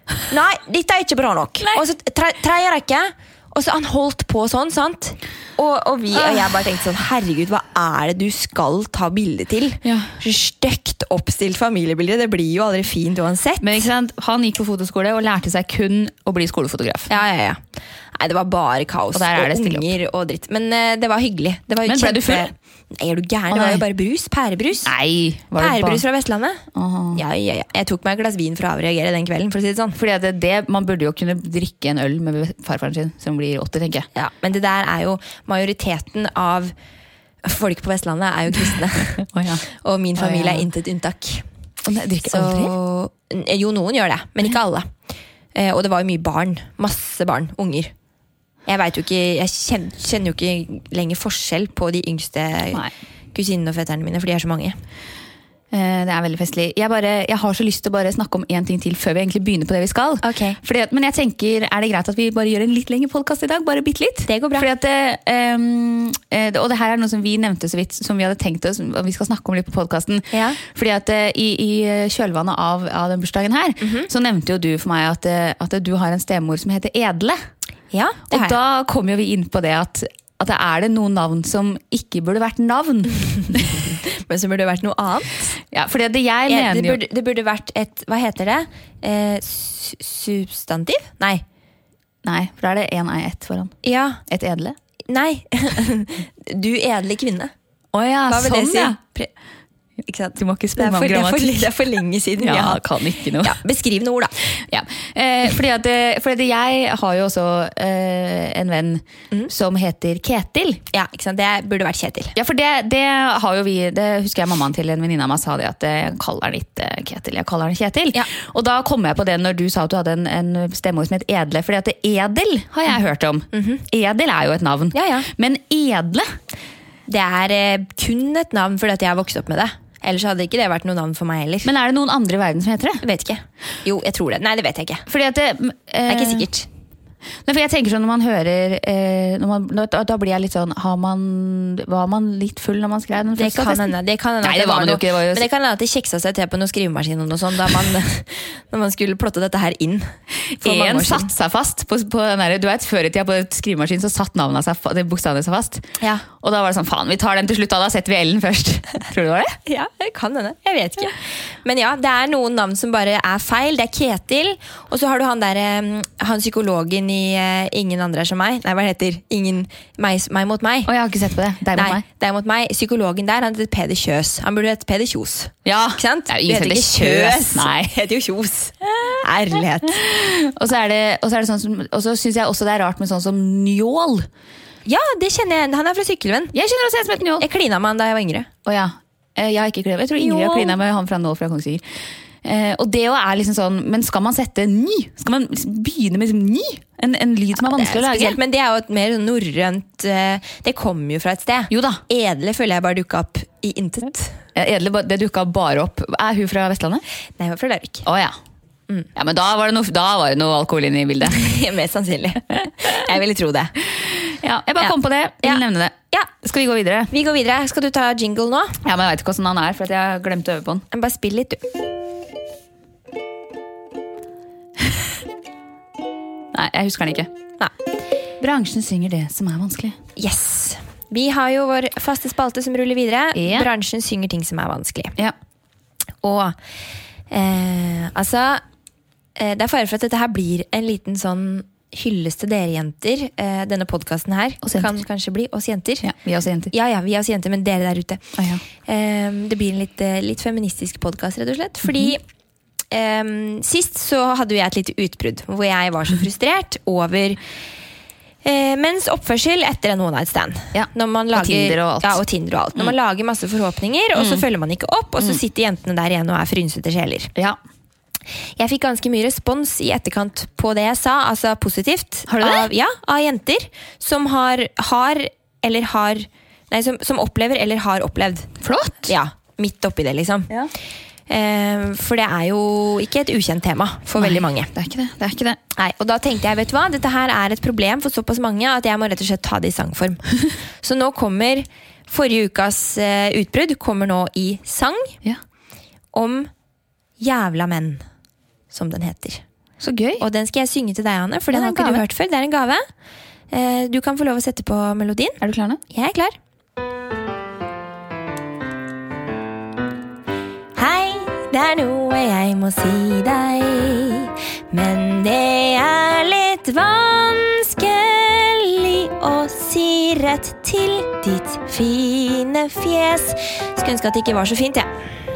Nei, dette er ikke bra nok. Nei. Og så tre, tredje rekke. Og så Han holdt på sånn, sant? Og, og vi og Ah. jeg bare tenkte sånn Herregud, hva er det du skal ta bilde til? Ja. Så Stygt oppstilt familiebilde. Det blir jo aldri fint uansett. Men ikke sant? han gikk på fotoskole og lærte seg kun å bli skolefotograf. Ja, ja, ja. Nei, det var bare kaos. Og der er det stille opp. unger og dritt. Men eh, det var hyggelig. Det var jo Men ble du kjempe- full? Nei, er du gæren? Å, Det var jo nei. bare brus. Pærebrus. Nei! Var det Pærebrus bare... fra Vestlandet. Aha. Ja, ja, ja. Jeg tok meg et glass vin for å avreagere den kvelden, for å si det sånn. Fordi at det, det, Man burde jo kunne drikke en øl med farfaren sin, som blir 80, tenker jeg. Ja, men det der er jo majoriteten av folk på Vestlandet er jo kristne. Å, ja. og min familie Å, er ja. intet unntak. Og nei, drikker Så, aldri? N- jo, noen gjør det, men ikke alle. Eh, og det var jo mye barn. Masse barn. Unger. Jeg vet jo ikke, jeg kjen- kjenner jo ikke lenger forskjell på de yngste Nei. kusinene og fetterne mine, for de er så mange. Eh, Det er veldig festlig. Jeg, bare, jeg har så lyst til å bare snakke om én ting til før vi egentlig begynner på det vi skal. Ok. Fordi at, men jeg tenker, er det greit at vi bare gjør en litt lengre podkast i dag? Bare bitte litt? Det går bra. Fordi at, eh, em, eh, det- og det her er noe som vi nevnte så vidt, som vi hadde tenkt oss, og vi skal snakke om litt på podkasten. Ja. Fordi at eh, i, i eh, kjølvannet av, av den bursdagen her, Mhm. så nevnte jo du for meg at, eh, at du har en stemor som heter Edle. Ja, det Og har jeg. da kom jo vi inn på det at at det er det noen navn som ikke burde vært navn? Mhm. Men så burde det vært noe annet. Ja, fordi at det jeg Eh, mener det, jo burde, det burde vært et Hva heter det? Eh, su- substantiv? Nei. Nei, for da er det én ei ett foran. Ja. Et edle. Nei. du edle kvinne. Å ja, Hva vil sånn det si? ja. Pre- Ikke sant? Du må ikke Det er, spørre for, meg det, om er for, grammatikk. det er for lenge siden. Ja, Ja. kan ikke noe. Ja, beskrivende ord, da. Ja. Eh, fordi, at, eh, fordi at jeg har jo også eh, en venn som heter Ketil. Ja, ikke sant? Det burde vært Kjetil. Ja, for det, det har jo vi Det husker jeg mammaen til en venninne av meg sa det, at eh, jeg kaller han ikke Ketil, jeg kaller han Kjetil. Ja. Og da kom jeg på det når du sa at du hadde en, en stemmeord som het Edle, fordi at Edel har jeg hørt om. Edel er jo et navn. Ja, ja. Men Edle Det er eh, kun et navn fordi at jeg har vokst opp med det. Ellers hadde ikke det vært noe navn for meg heller. Men er det noen andre i verden som heter det? Jeg vet ikke. Jo, jeg tror det. Nei, det vet jeg ikke. Fordi at det, eh, Det er ikke sikkert. Nei, for jeg tenker sånn når man hører eh, når man, når, da- Da blir jeg litt sånn har man, Var man litt full når man skrev den Det første kan attesten? hende. Det kan hende Nei, at det var man jo noe- ikke, det var jo- Men det kan hende at de kjeksa seg til på noen skrivemaskin og noe sånt da man, når man skulle plotte dette her inn. For mange En år siden. satt seg fast på, på den der, Du vet, før i tida på skrivemaskinen så satt navnet seg, fa- det bokstavene seg fast. Ja. Og da var det sånn faen, vi tar den til slutt, da. Da setter vi L-en først. Tror du det var det? Ja, det kan hende. Jeg vet ikke. Men ja, det er noen navn som bare er feil. Det er Ketil, og så har du han der, eh, han psykologen i eh, Ingen andre er som meg. Nei, hva det heter Ingen meg, meg mot meg. Å, jeg har ikke sett på det. Deg mot Nei, meg. det er mot meg. Psykologen der han heter Peder Kjøs. Han burde hett Peder Kjos. Ja. Ikke sant? Det er jo ingen Du som heter Kjøs. Nei. Du heter jo Kjos. Ærlighet. Og så er det, og så er det sånn som Og så syns jeg også det er rart med sånn som Njål. Ja, det kjenner jeg. Han er fra Sykkylven. Jeg kjenner også en som heter Njål. Jeg klina med han da jeg var yngre. Å ja. Eh, Jeg har ikke klina. Jeg tror Ingrid har Jo. klina med han fra Nål fra Kongsvinger. Eh, og det jo er liksom sånn, Men skal man sette ny? Skal man begynne med liksom ny? En, en lyd som er Det er vanskelig å lage? spesielt, men det er jo et mer sånn norrønt eh, Det kommer jo fra et sted. Jo da. Edle føler jeg bare dukka opp i intet. Eh, Edle, ba- det dukka bare opp. Er hun fra Vestlandet? Nei, jeg var fra Larvik. Å ja. ja. Men da var det noe, da var det noe alkohol inne i bildet. Mest sannsynlig. Jeg ville tro det. Ja, jeg bare Ja. kom på det. Jeg Ja. vil nevne det. Ja, Skal vi gå videre? Vi går videre. Skal du ta jingle nå? Ja, men Jeg veit ikke åssen han er, for at jeg glemte å øve på den. Bare spill litt, du. Nei, jeg husker den ikke. Nei. Bransjen synger det som er vanskelig. Yes. Vi har jo vår faste spalte som ruller videre. Ja. Bransjen synger ting som er vanskelig. Ja. Og eh, altså eh, Det er fare for at dette her blir en liten sånn hyllest til dere jenter. Eh, denne podkasten her Oss jenter. kan kanskje bli oss jenter. ja. Vi er også jenter. Ja, ja, vi er også jenter, men dere der ute. Å, ja. Eh, det blir en litt, eh, litt feministisk podkast, rett og slett. Fordi Mhm. eh, sist så hadde jo jeg et lite utbrudd hvor jeg var så frustrert over eh, menns oppførsel etter en one night stand. Ja, Når man og lager, Tinder og alt. Mm. Ja, og Tinder og alt. Når man lager masse forhåpninger, og så følger man ikke opp, og så sitter jentene der igjen og er frynsete sjeler. Ja. Jeg fikk ganske mye respons i etterkant på det jeg sa, altså positivt. Har du det? Av, ja, av jenter som har, har eller har Nei, som, som opplever eller har opplevd. Flott! Ja, Midt oppi det, liksom. Ja. Eh, for det er jo ikke et ukjent tema for veldig mange. Det er ikke det. det, er ikke det. Nei, og da tenkte jeg, vet du hva, dette her er et problem for såpass mange at jeg må rett og slett ta det i sangform. Så nå kommer forrige ukas eh, utbrudd kommer nå i sang Ja. om Jævla menn, som den heter. Så gøy. Og den skal jeg synge til deg, Anne, for Det den har er en ikke du gave. hørt før. Det er en gave. Eh, Du kan få lov å sette på melodien. Er du klar nå? Jeg er klar. Hei, det er noe jeg må si deg. Men det er litt vanskelig å si rett til ditt fine fjes. Skulle ønske at det ikke var så fint, jeg. Ja.